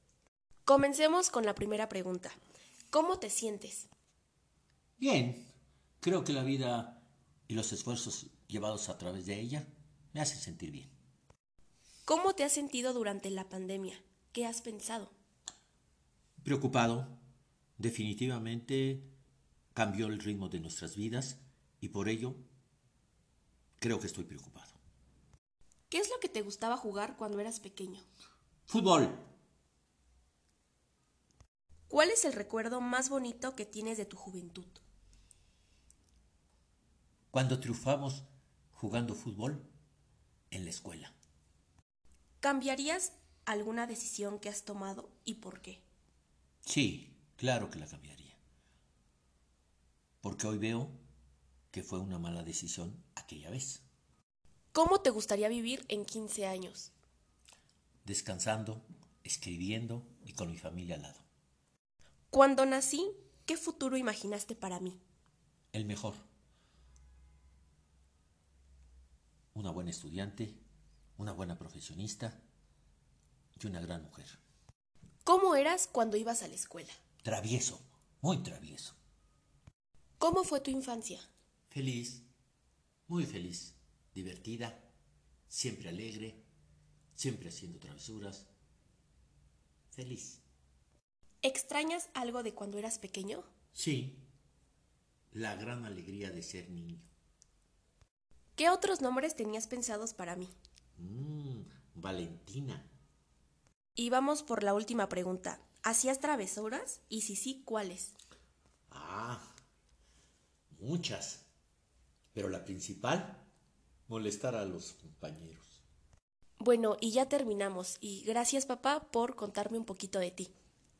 Comencemos con la primera pregunta. ¿Cómo te sientes? Bien, creo que la vida y los esfuerzos llevados a través de ella me hacen sentir bien. ¿Cómo te has sentido durante la pandemia? ¿Qué has pensado? Preocupado, definitivamente cambió el ritmo de nuestras vidas y por ello creo que estoy preocupado. ¿Qué es lo que te gustaba jugar cuando eras pequeño? Fútbol. ¿Cuál es el recuerdo más bonito que tienes de tu juventud? Cuando triunfamos jugando fútbol en la escuela. ¿Cambiarías alguna decisión que has tomado y por qué? Sí, claro que la cambiaría. Porque hoy veo que fue una mala decisión aquella vez. ¿Cómo te gustaría vivir en 15 años? Descansando, escribiendo y con mi familia al lado. Cuando nací, ¿qué futuro imaginaste para mí? El mejor. Una buena estudiante, una buena profesionista y una gran mujer. ¿Cómo eras cuando ibas a la escuela? Travieso, muy travieso. ¿Cómo fue tu infancia? Feliz, muy feliz, divertida, siempre alegre, siempre haciendo travesuras. Feliz. ¿Extrañas algo de cuando eras pequeño? Sí, la gran alegría de ser niño. ¿Qué otros nombres tenías pensados para mí? Mm, Valentina. Y vamos por la última pregunta. ¿Hacías travesuras? Y si sí, ¿cuáles? Ah, muchas. Pero la principal, molestar a los compañeros. Bueno, y ya terminamos. Y gracias papá por contarme un poquito de ti.